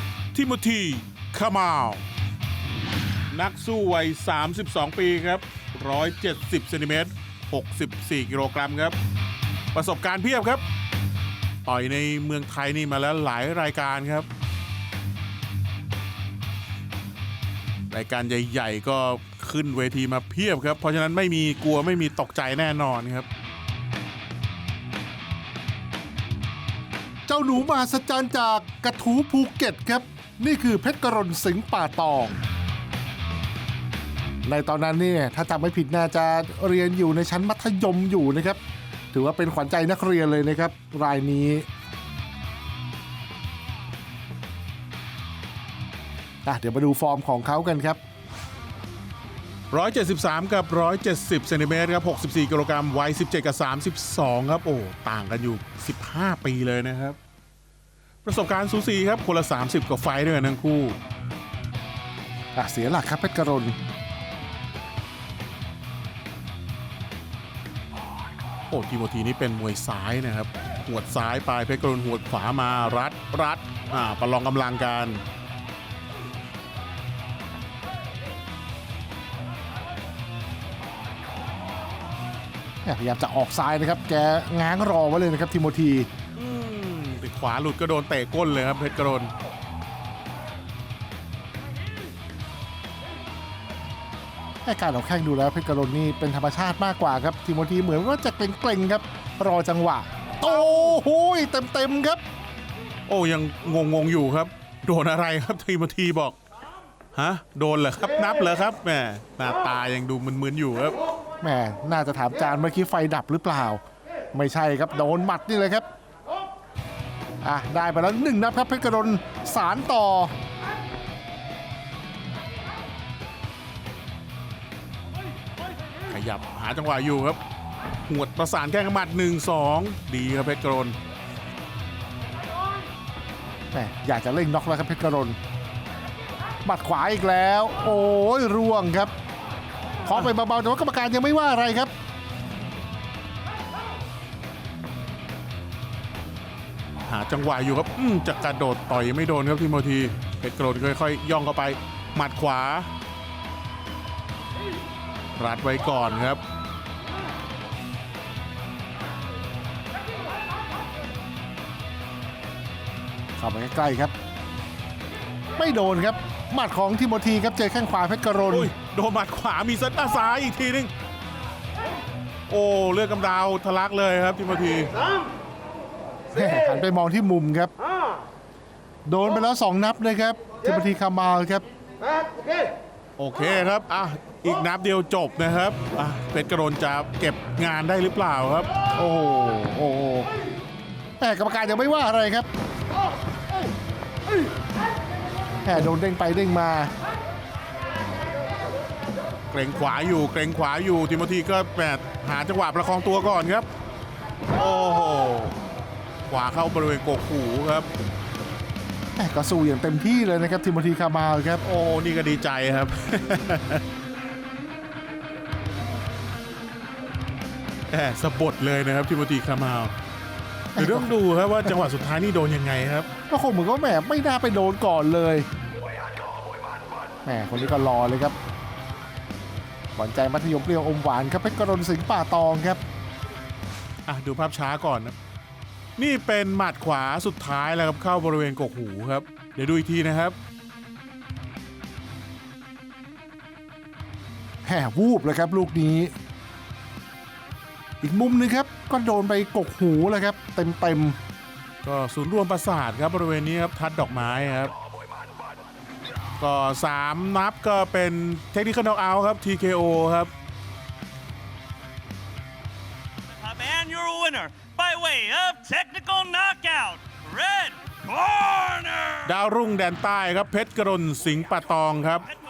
ทิโมธีคามาลนักสู้วัย 32 ปีครับ 170เซนติเมตร64 กิโลกรัมครับ ประสบการณ์เพียบครับ ต่อยในเมืองไทยนี่มาแล้วหลายรายการครับ รายการใหญ่ ๆ ก็ ขึ้นเวทีมาเพียบครับ เพราะฉะนั้นไม่มีกลัวไม่มีตกใจแน่นอนครับ เจ้าหนูมหัศจรรย์จากกระทูภูเก็ตครับ นี่คือเพชรกรณสิงห์ป่าตอง ในตอนนั้นเนี่ยถ้าจำไม่ผิดน่าจะเรียนอยู่ในชั้นมัธยมอยู่นะครับ ถือว่าเป็นขวัญใจนักเรียนเลยนะครับ รายนี้อะเดี๋ยวมาดูฟอร์มของเขากันครับ 173 กับ 170เซนติเมตรครับ 64 กิโลกรัมวัย 17 กับ 32 ครับ โอ้ ต่างกันอยู่ 15 ปีเลยนะครับ ประสบการณ์สูสีครับ คนละ 30 กว่าไฟด้วยกันทั้งคู่อะเสียหลักครับเพชรกรณโอ้ทีโมทีนี่เป็นมวยซ้ายนะครับหวดซ้ายไปเพชรกรณหวดขวามารัดรัดอ่าประลองกำลังกัน พยายามจะออกซ้ายนะครับ แกง้างรอไว้เลยนะครับทิโมธีอืมติดขวาหลุดก็โดนเตะก้นเลยครับเพชรกรุณให้การออกแข้งดูแล้วเพชรกรณนี่เป็นธรรมชาติมากกว่าครับทิโมธีเหมือนว่าจะเกรงๆครับ รอจังหวะ โอ้โหเต็มๆครับ โอ้ยังงงงๆอยู่ครับ โดนอะไรครับทีโมทีบอกฮะโดนเหรอครับนับเหรอครับแหมหน้าตายังดูมึนๆอยู่ครับ แหมน่าจะถามจานเมื่อกี้ไฟดับหรือเปล่า ไม่ใช่ครับโดนหมัดนี่เลยครับอะได้ไปแล้วหนึ่งนับครับเพชรกรณสารต่อขยับหาจังหวะอยู่ครับ หวดประสานแข้งหมัดหนึ่งสองดีครับเพชรกรุณแหมอยากจะเล่งน็อกแล้วครับเพชรกรณหมัดขวาอีกแล้ว โอ้ยร่วงครับ ขอไปเบาๆแต่ว่ากรรมการยังไม่ว่าอะไรครับหาจังหวะอยู่ครับอืมจะกระโดดต่อยไม่โดนครับทีโมทีเพชรกรุณค่อยๆย่องเข้าไป หมัดขวา รัดไว้ก่อนครับ เข้าไปใกล้ๆครับ ไม่โดนครับ หมัดของทิโมธีครับเจอแข้งขวาเพชรกรณโอ้ยโดนหมัดขวามีซัดหน้าซ้ายอีกทีนึง โอ้เลือดกำดาวทะลักเลยครับทีโมทีแหม่หันไปมองที่มุมครับ โดนไปแล้วสองนับนะครับทิโมธีคามาลครับโอเคครับ อะ อีกนับเดียวจบนะครับ อะ เพชรกรุณจะเก็บงานได้หรือเปล่าครับ โอ้โหโอ้โหแหม่กรรมการยังไม่ว่าอะไรครับ แหม่โดนเด้งไปเด้งมา เกรงขวาอยู่เกรงขวาอยู่ทิโมธีก็แปดหาจังหวะประคองตัวก่อนครับ โอ้โหขวาเข้าบริเวณกกหูครับแหม่ก็สู้อย่างเต็มที่เลยนะครับทิโมธีคามาลครับ โอ้นี่ก็ดีใจครับแอบสะบดเลยนะครับทิโมธีคามาลเดี๋ยวต้องดูครับว่าจังหวะสุดท้ายนี่โดนยังไงครับ ก็คงเหมือนกับว่าแหมไม่น่าไปโดนก่อนเลย แหมคนนี้ก็รอเลยครับหวานใจมัธยมเปรี้ยวอมหวานครับเพชรกรณสิงห์ป่าตองครับอะดูภาพช้าก่อนนะนี่เป็นหมัดขวาสุดท้ายแล้วครับเข้าบริเวณกกหูครับ เดี๋ยวดูอีกทีนะครับแห่วูบเลยครับลูกนี้ อีกมุมหนึงครับ ก็โดนไปกกหูเลยครับ เต็มเต็มก็ศูนย์รวมประสาทครับบริเวณนี้ครับทัดดอกไม้ครับ ก็สามนับก็เป็นเทคนิค k น l อกเอาครับ TKO ครับ Uh, and your winner by way of technical knockout, red corner. ดาวรุ่งแดนใต้ครับเพชรกรณสิงห์ปะตองครับ